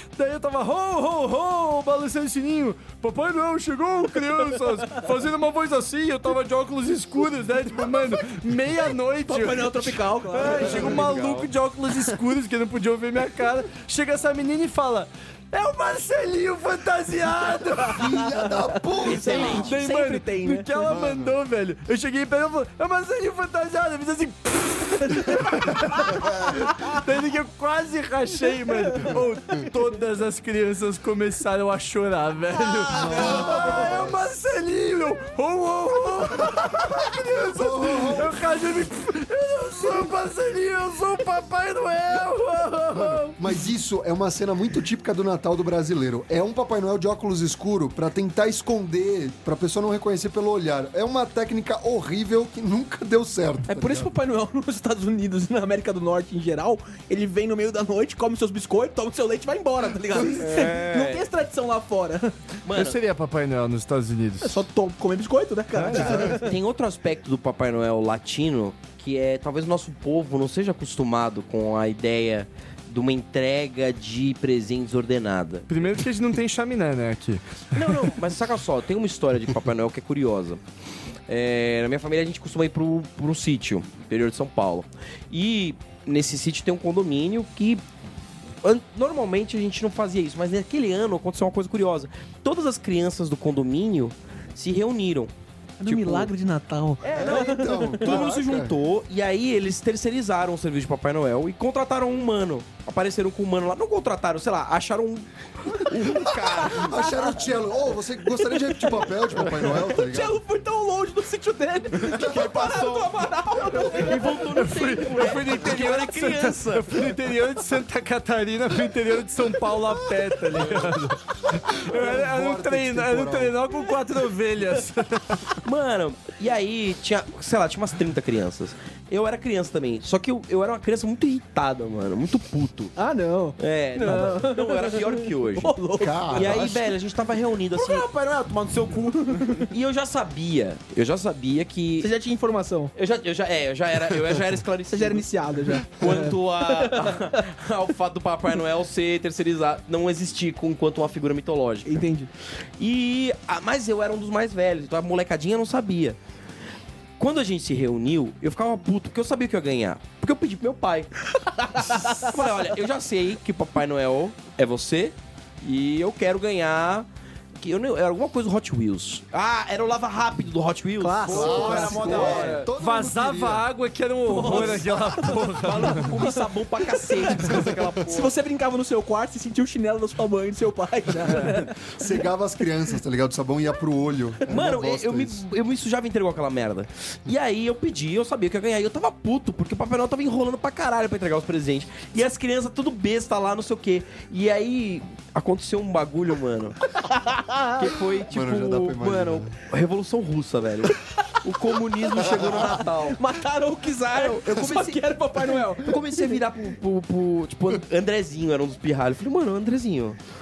Daí eu tava, ho, ho, ho, balançando o sininho. Papai Noel chegou, crianças, fazendo uma voz assim. Eu tava de óculos escuros, né? Tipo, mano, meia-noite. Papai Noel tá tropical, claro. Ai, chega um maluco de óculos escuros que não podia ver minha cara. Chega essa menina e fala. É o Marcelinho fantasiado! Filha da puta! Excelente, Daí, sempre mano, tem, O né? que ela mandou, velho? Eu cheguei pra ela e falei, é o Marcelinho fantasiado. Eu fiz assim. Tanto que eu quase rachei, mano. Ou todas as crianças começaram a chorar, velho. Ah, é o Marcelinho! Eu, oh, oh, oh. Crianças, eu rachei me. Eu não sou o Marcelinho, eu sou o Papai Noel! Oh, oh, oh. Mas isso é uma cena muito típica do Natal do brasileiro. É um Papai Noel de óculos escuro pra tentar esconder, pra pessoa não reconhecer pelo olhar. É uma técnica horrível que nunca deu certo. É por isso que o Papai Noel nos Estados Unidos e na América do Norte em geral, ele vem no meio da noite, come seus biscoitos, toma seu leite e vai embora, tá ligado? Não tem essa tradição lá fora. Mano, seria Papai Noel nos Estados Unidos. É só tom- comer biscoito, né, cara? tem outro aspecto do Papai Noel latino que é talvez o nosso povo não seja acostumado com a ideia de uma entrega de presentes ordenada. Primeiro que a gente não tem chaminé, né, aqui. Não, não, mas saca só, tem uma história de Papai Noel que é curiosa. É, na minha família a gente costuma ir pro, pro sítio, interior de São Paulo. E nesse sítio tem um condomínio que. an- Normalmente a gente não fazia isso, mas naquele ano aconteceu uma coisa curiosa. Todas as crianças do condomínio se reuniram. No Tipo, milagre de Natal. Então, É, Todo mundo se juntou e aí eles terceirizaram o serviço de Papai Noel e contrataram um humano. Apareceram com um humano lá. Não contrataram, sei lá, acharam um. um cara. Acharam o cello. Ô, você gostaria de repetir papel de Papai Noel, tá O ligado? Cello foi tão longe do sítio dele que foi parar no Amaral. E voltou no tempo. Eu fui do Eu interior era de Santa, criança. eu fui do interior de Santa Catarina pro interior de São Paulo a pé, tá ligado? Eu era, era um Vórtice treinó, era um temporal. trenó com quatro ovelhas. Mano, e aí tinha, sei lá, tinha umas 30 crianças. Eu era criança também, só que eu, eu era uma criança muito irritada, mano, muito puto. Ah, não. É, não, não, eu era pior que hoje. Ô, louco. Cara, E aí, velho, a gente tava reunido assim. Papai Noel, tomando seu cu. E eu já sabia, eu já sabia que. Você já tinha informação. Eu já, eu já, é, eu já era, eu já era Você esclarecido. já era iniciado, já. Quanto a, a- ao fato do Papai Noel ser terceirizado, não existir com- enquanto uma figura mitológica. Entendi. E. ah, Mas eu era um dos mais velhos, então a molecadinha não sabia. Quando a gente se reuniu, eu ficava puto, porque eu sabia o que eu ia ganhar. Porque eu pedi pro meu pai. eu falei, olha, eu já sei que Papai Noel é você e eu quero ganhar que. Eu não, era alguma coisa do Hot Wheels. Ah, era o lava rápido do Hot Wheels. Pô, era mó da hora. Todo mundo Vazava queria. água que era um horror aquela porra. Maluco com sabão pra cacete. descansa aquela porra. Se você brincava no seu quarto e sentia o chinelo da sua mãe e do seu pai, né? Cegava as crianças, tá ligado? O sabão ia pro olho. Era uma Mano, eu, bosta eu me, isso. eu me sujava inteiro igual aquela merda. E aí eu pedi, eu sabia que ia ganhar. E eu tava puto, porque o Papai Noel tava enrolando pra caralho pra entregar os presentes. E as crianças tudo besta lá, não sei o quê. E aí aconteceu um bagulho, mano. que foi tipo. Mano, já dá pra imaginar. né? mano, Revolução Russa, velho. O comunismo chegou no Natal. Mataram o Kizaru. Eu Só comecei- que era o Papai Noel. Eu comecei a virar pro, pro- pro- Tipo, Andrezinho era um dos pirralhos. Eu falei, mano, Andrezinho.